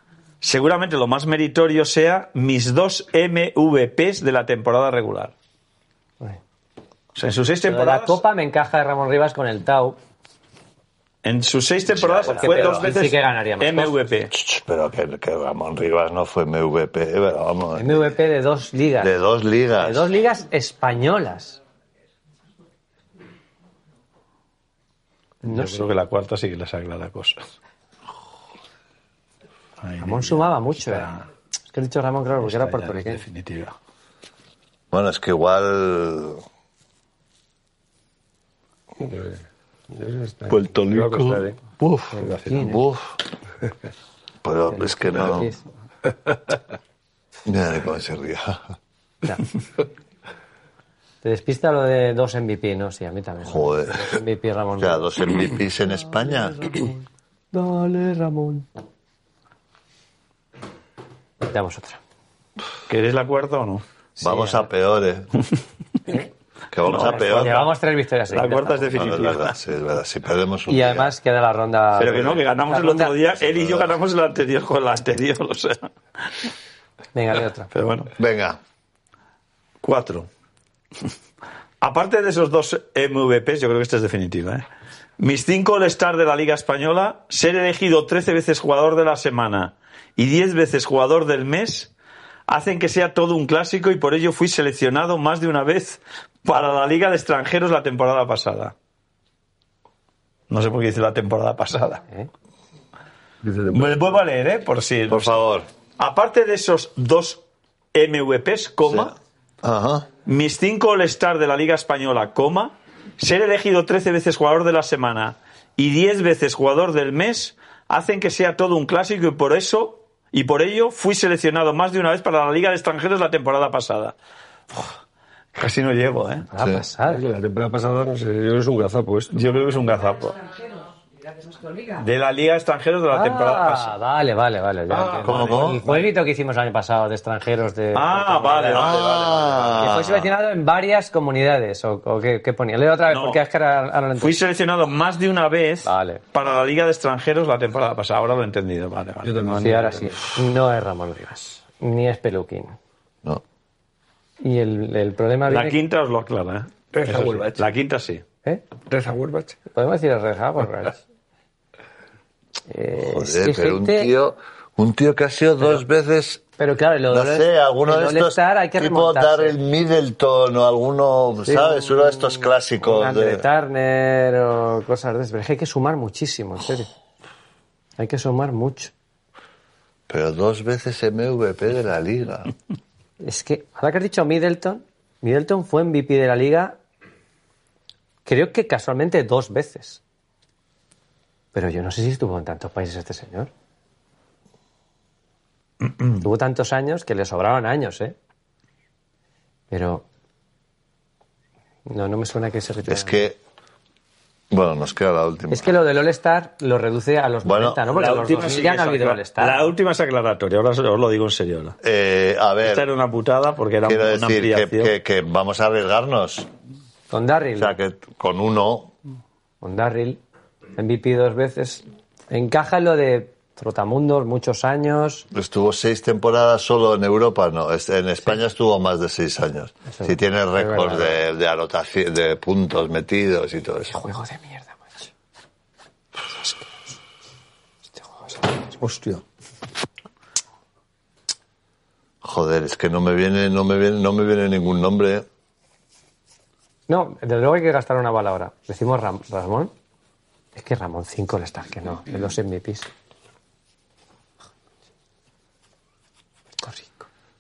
seguramente lo más meritorio sea mis dos MVPs de la temporada regular. O sea, en sus seis Lo de la temporadas, copa me encaja de Ramón Rivas con el Tau. en sus seis temporadas porque fue pero dos ahí sí veces que ganaríamos cosas. MVP. Ch, Pero que, que Ramón Rivas no fue MVP, pero vamos. MVP de dos ligas. De dos ligas. De dos ligas españolas. No Yo sé, creo que la cuarta sí que le saca la cosa. Ay, Ramón sumaba mucho. eh. Está- Es que he dicho Ramón, claro, porque esta era ya, puertorriqueño. Definitiva. Bueno, es que igual. Puerto Iba a Rico. costar, ¿eh? Uf. Uf. Pero es que no. Sí, sí. Mira cómo se ría. Ya. Te despista lo de dos MVP, ¿no? Sí, a mí también. Joder. Dos MVP Ramón. O sea, dos MVPs en España. Dale, Ramón. Damos otra. ¿Queréis la cuarta o no? ¿Eh? Vamos a peores. ¿eh? Que vamos a peor. Llevamos tres victorias La seguidas, cuarta es No, tampoco. es definitiva. verdad, sí, es verdad. Si perdemos un Y día. además queda la ronda. Pero que no, que ganamos la el otro ronda- día. Él y yo ganamos el anterior con la anterior, o sea. Venga, de otra. Pero bueno. Venga, Cuatro. Aparte de esos dos MVPs, yo creo que esta es definitiva. ¿eh? Mis cinco All-Star de la Liga Española, ser elegido 13 veces jugador de la semana y 10 veces jugador del mes, hacen que sea todo un clásico y por ello fui seleccionado más de una vez para la Liga de Extranjeros la temporada pasada. No sé por qué dice la temporada pasada. Eh, Dice, Me vuelvo a leer, ¿eh? Por si. por favor. Aparte de esos dos MVPs, coma. Ah. Ajá. Mis cinco All-Star de la Liga Española, coma, ser elegido 13 veces jugador de la semana y 10 veces jugador del mes hacen que sea todo un clásico y por eso y por ello fui seleccionado más de una vez para la Liga de Extranjeros la temporada pasada. Uf, casi no llevo, ¿eh? Va a Sí. pasar. La temporada pasada, no sé, yo creo que es un gazapo esto. Yo creo que es un gazapo. De la Liga de Extranjeros de la temporada Ah, pasada. vale, vale, vale. ya entiendo. ¿cómo, cómo? El jueguito que hicimos el año pasado de extranjeros de... Ah, vale, vale, vale. Que fue seleccionado en varias comunidades, o, o qué, qué ponía. Leo otra vez, No. porque es que ahora, ahora no Fui entiendo. seleccionado más de una vez Vale. para la Liga de Extranjeros la temporada pasada. Ahora lo he entendido, vale, vale. Yo también. Sí, ahora sí. No es Ramón Rivas, ni es Peluquín. No. Y el, el problema La viene... quinta os lo aclara, ¿eh? Reza Eso sí. Wolbach. La quinta sí. ¿Eh? Reza Werbach. ¿Podemos decir el Reja por Raj? Eh, es Joder, que pero un gente- tío, un tío que ha sido dos veces. Pero claro, lo No del- sé, alguno el de del estos. All-Star hay que tipo remontarse. Darryl Middleton o alguno, Sí, ¿sabes? un- Uno de estos un clásicos. Andre de- Turner o cosas de esas. Pero es que hay que sumar muchísimo, en serio. Hay que sumar mucho. Pero dos veces MVP de la liga. Es que, ahora que has dicho Middleton, Middleton fue MVP de la liga, creo que casualmente dos veces. Pero yo no sé si estuvo en tantos países este señor. Tuvo tantos años que le sobraron años, ¿eh? Pero. No, no me suena que se retirara. Es que. Bueno, nos queda la última. Es que lo del All-Star lo reduce a los Bueno, 90, ¿no? Porque la los última 2000 sí ya que no ha es habido acla- All-Star. La última es aclaratoria, ahora os os lo digo en serio. ahora. Eh, a Esta era ver, una putada porque era quiero una decir que, ampliación. que- que vamos a arriesgarnos. Con O Darryl. sea, que con uno. con Darryl, MVP dos veces. Encaja en lo de Trotamundos, muchos años. Estuvo seis temporadas solo en Europa, no. es- En España estuvo más de seis años. Eso Si tiene récords verdad. de, de anotación, de puntos metidos y todo eso. Juego de mierda, macho. Hostia. Joder, es que no me viene, no me viene, no me viene ningún nombre. ¿eh? No, desde luego hay que gastar una bala ahora. Decimos Ram- Ramón. Es que Ramón 5 le está, que no, de los MVPs. Corrico.